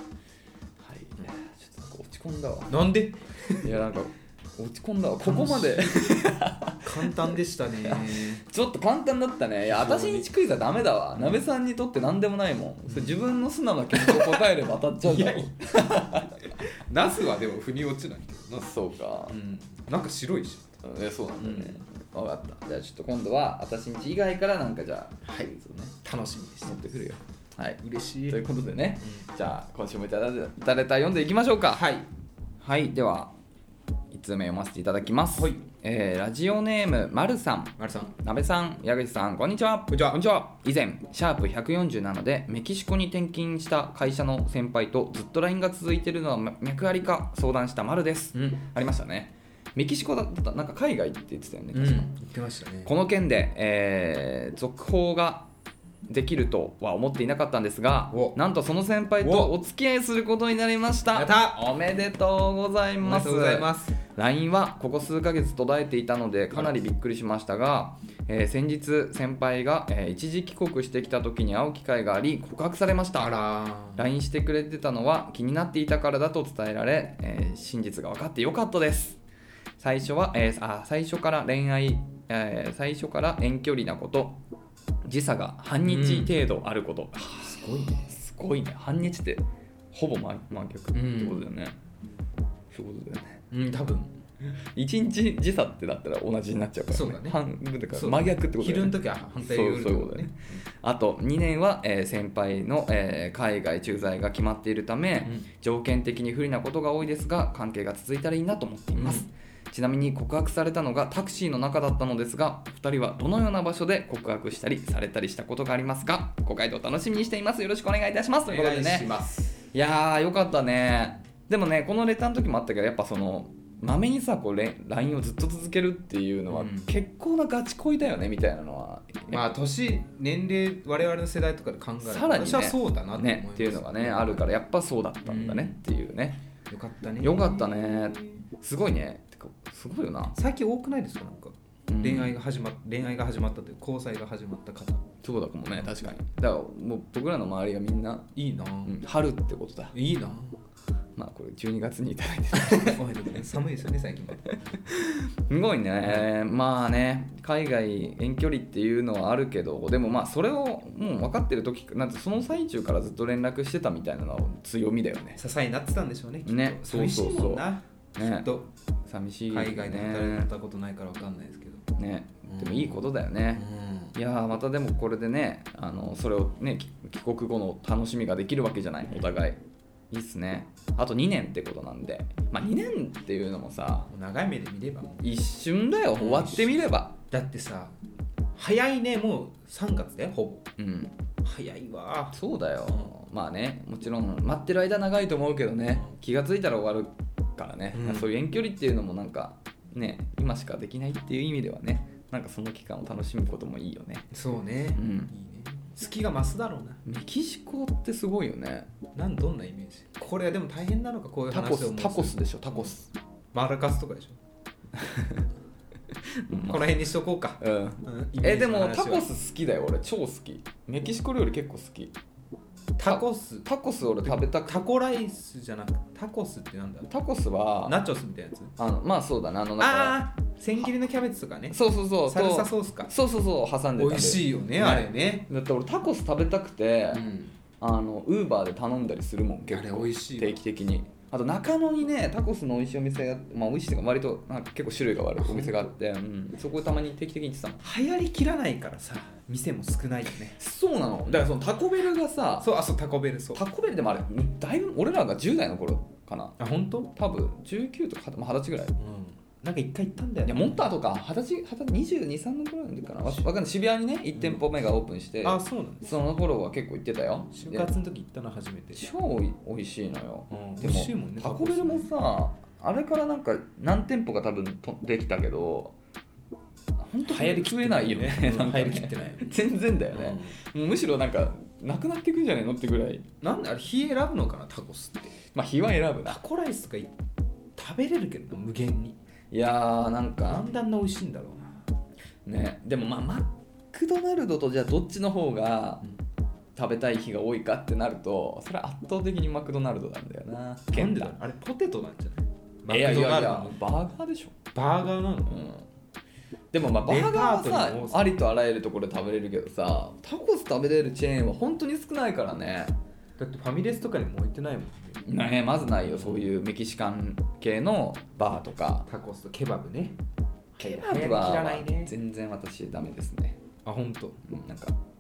はい、ちょっとなんか落ち込んだわになんでいやなんか落ち込んだわここまで簡単で したねちょっと簡単だったねいや非常に私にチクイズはダメだわなべさんにとって何でもないもんそれ自分の素直な気持ちを答えれば当たっちゃうだろいや ナスはでも腑に落ちないけどなそうかうんなんか白いしえそうなんだよね、分かったじゃあちょっと今度は私んち以外からなんかじゃあはいですね楽しみにして持ってくるよはい嬉しいということでね、じゃあ今週もいただいたレター読んでいきましょうかはい、はい、では1通目読ませていただきます、はいえーラジオネームまるさんマルさんなべさん、矢口さん、こんにちは。こんにちは。以前、シャープ147でメキシコに転勤した会社の先輩とずっと LINE が続いてるのは脈ありか相談したまるです。うんありましたね。メキシコだった、なんか海外って言ってたよね、うん確か。言ってましたねこの件で、えー続報ができるとは思っていなかったんですがおなんとその先輩とおお付き合いすることになりましたやったおめでとうございおまめですとうございます LINE はここ数ヶ月途絶えていたのでかなりびっくりしましたが、えー先日先輩が、えー一時帰国してきた時に会う機会があり告白されましたあら LINE してくれてたのは気になっていたからだと伝えられ、えー真実が分かってよかったです最初は、えーあ最初から恋愛、えー最初から遠距離なこと時差が半日程度あること、すごいねすごいね半日ってほぼ真真逆ってことだよね、そういうことだよねうん多分1日時差ってだったら同じになっちゃうから、そうだね半分だからそう真逆ってことだよ昼ねの時は反対そう夜そういうことだねあと2年は、えー先輩の、えー海外駐在が決まっているため、うん条件的に不利なことが多いですが関係が続いたらいいなと思っています、ちなみに告白されたのがタクシーの中だったのですが2人はどのような場所で告白したりされたりしたことがありますかご回答楽しみにしていますよろしくお願いいたしますというおこと願でいしねますいやーよかったねでもねこのレターの時もあったけどやっぱそのまめにさこうれ LINE をずっと続けるっていうのは、うん結構なガチ恋だよねみたいなのはまあ年年齢我々の世代とかで考えるとさらにね私はそうだなと思いねま、っすていうのがねあるからやっぱそうだったんだねっていうね、よかったねよかったねすごいねてかすごいよな、最近多くないですかなんかうん恋愛が始まっ恋愛が始まったという交際が始まった方そうだかもね確かにだからもう僕らの周りがみんな、いいな、うん、春ってことだい いなまあこれ12月にいただい ておいでもね寒いですよね最近はすごいねまあね海外遠距離っていうのはあるけどでもまあそれをもう分かってる時なんてその最中からずっと連絡してたみたいなのは強みだよね支えになってたんでしょうねきっとね寂しいもんなねきっと寂しいね海外で働いたことないからわかんないですけど、ねでもいいことだよね、うんいやーまたでもこれでねあのそれをねき帰国後の楽しみができるわけじゃないお互いいいっすねあと2年ってことなんでまあ2年っていうのもさもう長い目で見れば一瞬だよ終わってみればだってさ早いねもう3月でほうんぼ早いわそうだよまあねもちろん待ってる間長いと思うけどね気がついたら終わるからね、うんそういう遠距離っていうのもなんかね今しかできないっていう意味ではねなんかその期間を楽しむこともいいよねそうね、うんいいね好きが増すだろうなメキシコってすごいよねなんどんなイメージこれはでも大変なのかこういうタ話コをもスうタコスでしょタコス、マラカスとかでしょ、この辺にしとこうか、うんうんえでもイタメージの話コはス好きだよ俺超好きメキシコ料理結構好きタコスタコス俺食べたくタコライスじゃなくタコスってなんだタコスはナチョスみたいなやつあのまあそうだなあのだかああー千切りのキャベツとかねらそうそうそうサルサとソースかそうそうそう挟んで美味いしいよねねあれねだって俺タコス食べたくて、んあのウーバーで頼んだりするもんあ結れ構美味しい定期的にあと中野にねタコスの美味しいお店がまあ美味しいっていうか割となんか結構種類があるお店があって、うん、そこたまに定期的に行ってたもん流行りきらないからさ店も少ないよねそうなのだからそのタコベルがさそうあそうタコベルそうタコベルでもあれだいぶ俺らが10代の頃かなあ本当うん多分19とかまあ二十歳ぐらいなんか一回行ったんだよいやねもっと後か二十歳2223の頃なんかなわわかんない渋谷にね1店舗目がオープンして、あそうなんですその頃は結構行ってたよ就活の時行ったの初めてで超美味しいのよ、うんで美味しいもんねタコベルもさあれからなんか何店舗か多分とできたけど本当流行りきって増えないよね うんなんかね流行りきってない全然だよね、もうむしろなんかなくなっていくんじゃないのってぐらいなんであれ火選ぶのかなタコスってまあ日は選ぶタなコライスとかい食べれるけどな無限にいやーなんなかんであんな美味しいんだろうなねでもまあマックドナルドとじゃあどっちの方が食べたい日が多いかってなるとそれは圧倒的にマクドナルドなんだよななんでだろだうあれポテトなんじゃないいやいマクドやナいルドやのバーガーでしょバーガーなのでもまあバーガーデパートにはもさありとあらゆるところで食べれるけどさタコス食べれるチェーンは本当に少ないからねだってファミレスとかにも置いてないもんねねまずないよそういうメキシカン系のバーとかタコスとケバブねケバブは全然私ダメですねあ本当。うんなんか